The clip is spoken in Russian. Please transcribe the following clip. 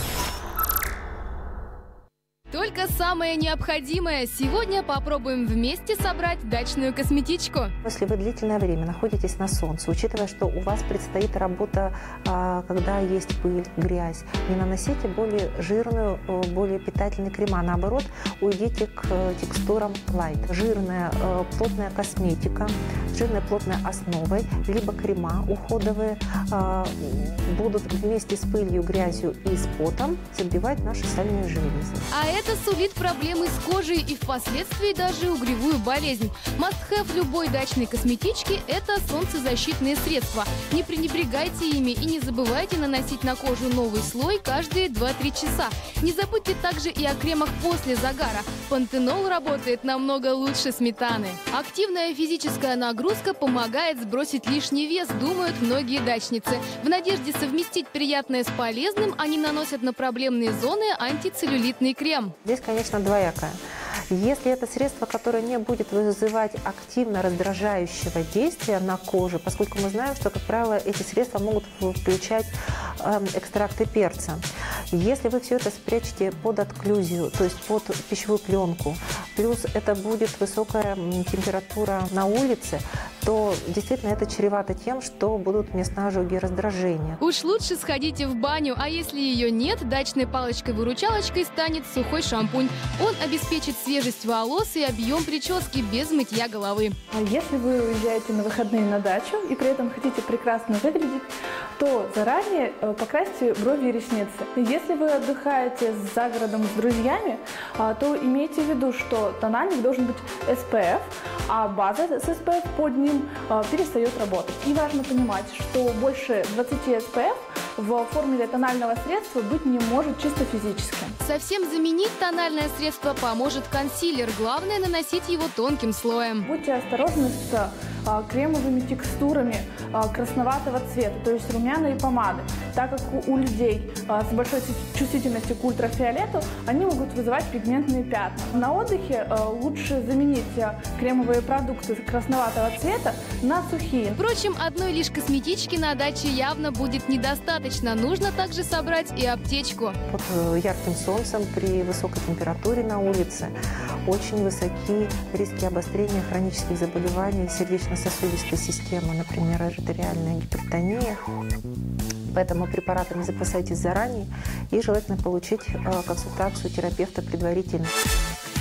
Только самое необходимое. Сегодня попробуем вместе собрать дачную косметичку. Если вы длительное время находитесь на солнце, учитывая, что у вас предстоит работа, а, когда есть пыль, грязь, не наносите более жирную, э, более питательный крема. Наоборот, уйдите к э, текстурам light. Жирная, э, плотная косметика, жирной плотной основой, либо крема уходовые а, будут вместе с пылью, грязью и с потом забивать наши сальные железы. А это сулит проблемы с кожей и впоследствии даже угревую болезнь. Must-have любой дачной косметички – это солнцезащитные средства. Не пренебрегайте ими и не забывайте наносить на кожу новый слой каждые 2-3 часа. Не забудьте также и о кремах после загара. Пантенол работает намного лучше сметаны. Активная физическая нагрузка помогает сбросить лишний вес, думают многие дачницы. В надежде совместить приятное с полезным, они наносят на проблемные зоны антицеллюлитный крем. Здесь, конечно, двоякое. Если это средство, которое не будет вызывать активно раздражающего действия на коже, поскольку мы знаем, что, как правило, эти средства могут включать э, экстракты перца. Если вы все это спрячете под отклюзию, то есть под пищевую пленку, плюс это будет высокая температура на улице, то действительно это чревато тем, что будут местные ожоги и раздражения. Уж лучше сходите в баню, а если ее нет, дачной палочкой-выручалочкой станет сухой шампунь. Он обеспечит свежесть волос и объем прически без мытья головы. А Если вы уезжаете на выходные на дачу и при этом хотите прекрасно выглядеть, то заранее э, покрасьте брови и ресницы. Если вы отдыхаете за городом с друзьями, а, то имейте в виду, что тональник должен быть SPF, а база с SPF под ним а, перестает работать. И важно понимать, что больше 20 SPF в формуле тонального средства быть не может чисто физически. Совсем заменить тональное средство поможет консилер. Главное наносить его тонким слоем. Будьте осторожны с кремовыми текстурами а, красноватого цвета, то есть румяна и помады, так как у, людей а, с большой чувствительностью к ультрафиолету они могут вызывать пигментные пятна. На отдыхе а, лучше заменить а, кремовые продукты красноватого цвета на сухие. Впрочем, одной лишь косметички на даче явно будет недостаточно. Нужно также собрать и аптечку. Под э, ярким солнцем при высокой температуре на улице очень высоки риски обострения хронических заболеваний сердечно-сосудистой системы, например, артериальная гипертония. Поэтому препаратами запасайтесь заранее и желательно получить э, консультацию терапевта предварительно.